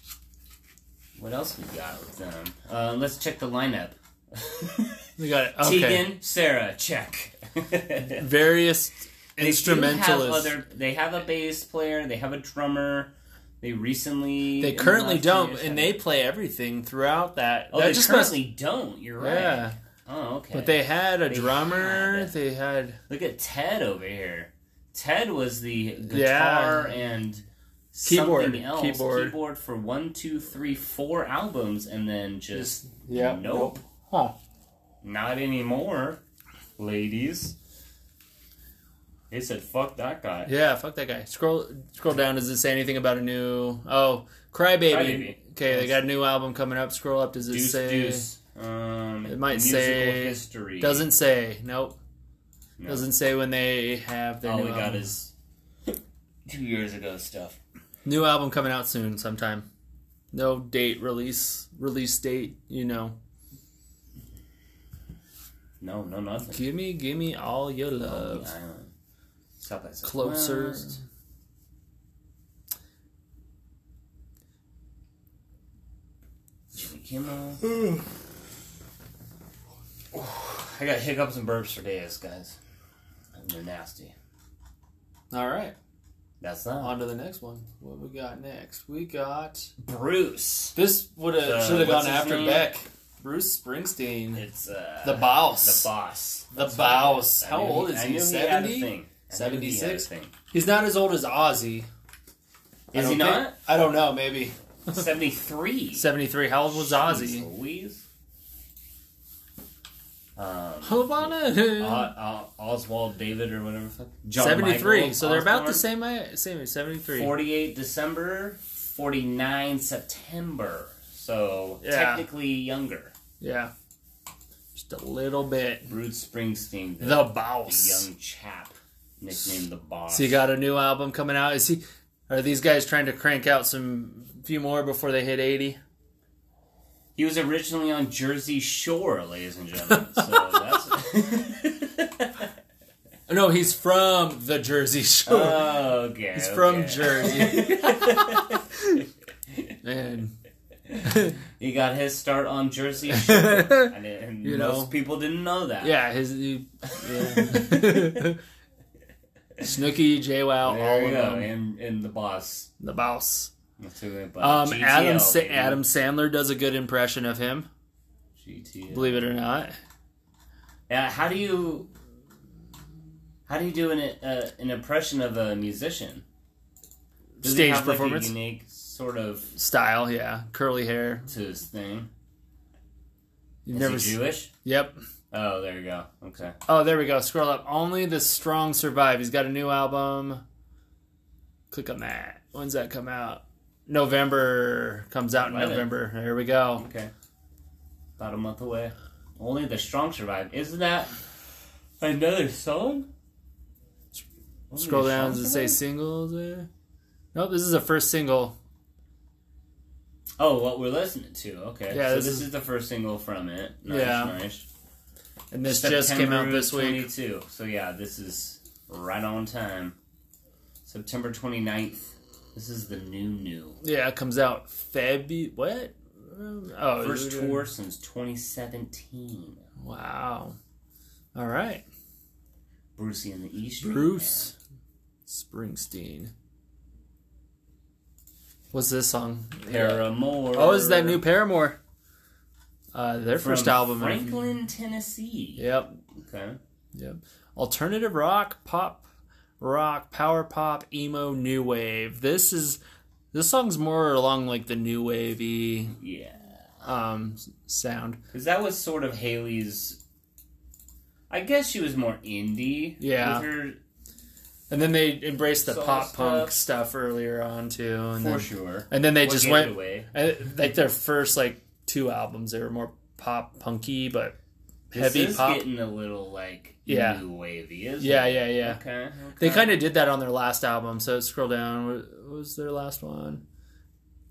What else we got with them? Uh, let's check the lineup. We got it. Okay. Tegan, Sarah, check. They Various do have instrumentalists. other- they have a bass player. They have a drummer. They recently. they in the currently last few don't, years, and they have- play everything throughout that. Oh, that they just must- currently don't. You're right. Yeah, Oh, okay. but they had a They drummer. had. They had Look at Ted over here. Ted was the Yeah. guitar and Keyboard, something else. keyboard. for one, two, three, four albums, and then just yeah. nope, Huh. not anymore, ladies. They said, "Fuck that guy." Yeah, fuck that guy. Scroll scroll down. Does it say anything about a new? Oh, Crybaby. Crybaby. Okay, they got a new album coming up. Scroll up. Does it Deuce, say? deuce. Um, It might musical say- history. Doesn't say. Nope. No. Doesn't say when they have their All new we album. got is two years ago stuff. new album coming out soon, sometime. No date release release date. You know. No, no, nothing. Gimme, gimme all your love. Island. Stop that. Closers. Jimmy Kimmel. Mm. I got hiccups and burps for days, guys. And They're nasty. All right, That's not on to the next one. What we got next? We got Bruce. this. Would have Uh, should have what's gone his after name? Beck. Bruce Springsteen, It's uh, the boss. The boss. The That's what I did. boss. I How knew old he- is I he? knew had a 70? thing. I knew he had a 76? thing. He's not as old as Ozzy. I Is he don't think- not? I don't know. Maybe Seventy three. seventy-three. How old was Ozzy? Louise. Um, Havana. O- O- Oswald David or whatever. the fuck- Uh, John Seventy-three. Michael so they're about the Osborne. same. age- Same age. Seventy-three. 48 December, 49 September. So Yeah. technically younger. Yeah, just a little bit. Bruce Springsteen, the, The the boss. young chap, nicknamed the boss. So you got a new album coming out. Is he? Are these guys trying to crank out some few more before they hit eighty? he was originally on Jersey Shore, ladies and gentlemen. So that's. No, he's from the Jersey Shore. oh, okay. he's okay. from Jersey. Man, He got his start on Jersey Shore. and and You most know. people didn't know that. yeah, his he, yeah. Snooki, JWoww, all There you of go. them. And, and the boss. The boss. That's who it was. Um, Adam GTL, Sa- baby. Adam Sandler does a good impression of him. GTL. Believe it or not, Yeah, Uh, how do you how do you do an uh, an impression of a musician? Does he Stage have, like, a performance? unique sort of style, yeah, curly hair. to his thing. You've Is never he seen. Jewish? Yep. Oh, there you go. Okay, Oh, there we go. Scroll up. Only the strong survive. He's got a new album. Click on that. When's that come out? November comes out in Right. November. There we go. okay. About a month away. Only the strong survive. Isn't that another song? Only Scroll the down. strong Does it say survive? singles there? Nope. This is the first single. Oh, what we're listening to? Okay, Yeah, so this this is- is... the first single from it. Nice, Yeah. nice. And this just came out this week. 22. So yeah, this is right on time. September 29th. This is the new new. Yeah, it comes out February. What? Um, Oh, First it's- tour since 2017. Wow. All right. Brucey and the E Street. Bruce Springsteen. What's this song? Band. Paramore. Oh, is that new Paramore? Uh, their From first album. Franklin, Tennessee. Yep. Okay. Yep. Alternative rock, pop, rock, power pop, emo, new wave. This is this song's more along like the new wavy Yeah. um s- sound. Because that was sort of Haley's. I guess she was more indie. Yeah. With her, And then they embraced the Soul pop punk stuff. stuff earlier on too. And for then, sure. and then they What just gave went it away. and, like their first like two albums. They were more pop punky, but This heavy is pop. getting a little like Yeah. new wavy, isn't yeah, it? yeah, yeah. Okay. They kind of did that on their last album. So scroll down. What was their last one?